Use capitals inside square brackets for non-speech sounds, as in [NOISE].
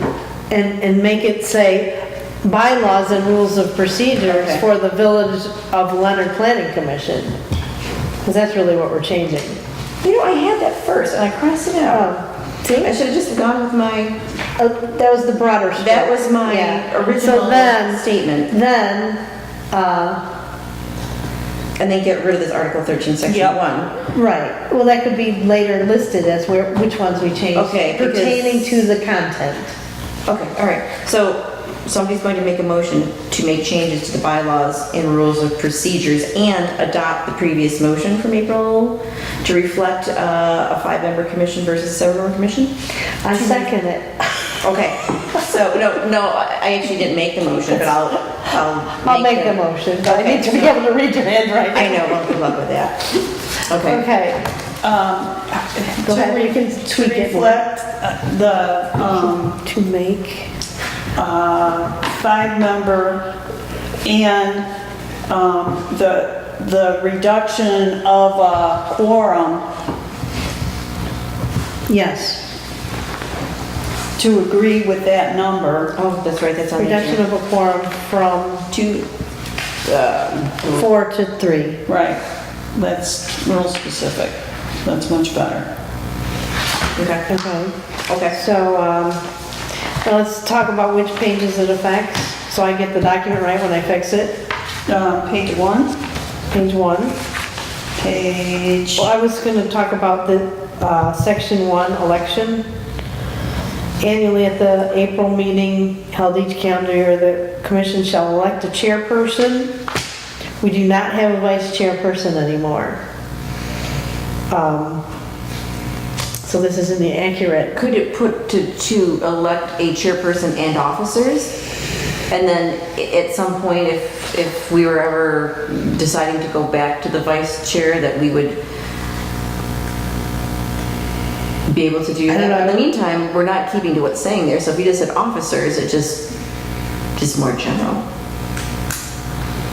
and, and make it say, bylaws and rules of procedures Okay. for the Village of Leonard Planning Commission. Because that's really what we're changing. You know, I had that first and I crossed it out. Oh, see? I should have just gone with my, Oh, That was the broader. stroke. that was my Yeah. original So then, statement. then, uh, And then get rid of this Article 13, Section Yep. 1. right, well, that could be later listed as where, which ones we changed. Okay, because- Pertaining to the content. Okay, all right. So somebody's going to make a motion to make changes to the bylaws and rules of procedures and adopt the previous motion from April to reflect uh, a five-member commission versus a seven-member commission? I second it. Okay, so, no, no, I actually didn't make the motion, but I'll, [LAUGHS] I'll. I'll make the motion, but I need to be Okay. able to read your handwriting. I know, well, good luck with that. Okay, Okay, Um, Go to ahead, you can re- tweak To it. reflect uh, the, um, to make, uh, five-member and, um, the, the reduction of a quorum yes, to agree with that number. oh, that's right, that's on the reduction agenda. of a quorum from uh, Two, four to three. right, that's real specific. That's much better. Okay, Okay, okay, so, um, now let's talk about which pages it affects, so I get the document right when I fix it. Uh, page one, Page one. page, Well, I was gonna talk about the, uh, section one election. Annually at the April meeting held each calendar year, the commission shall elect a chairperson. We do not have a vice chairperson anymore. Um, So this isn't the accurate. could it put to, to elect a chairperson and officers? And then i- at some point, if, if we were ever deciding to go back to the vice chair, that we would be able to do I that. don't In the know. meantime, we're not keeping to what's saying there, so if you just said officers, it just, just more general.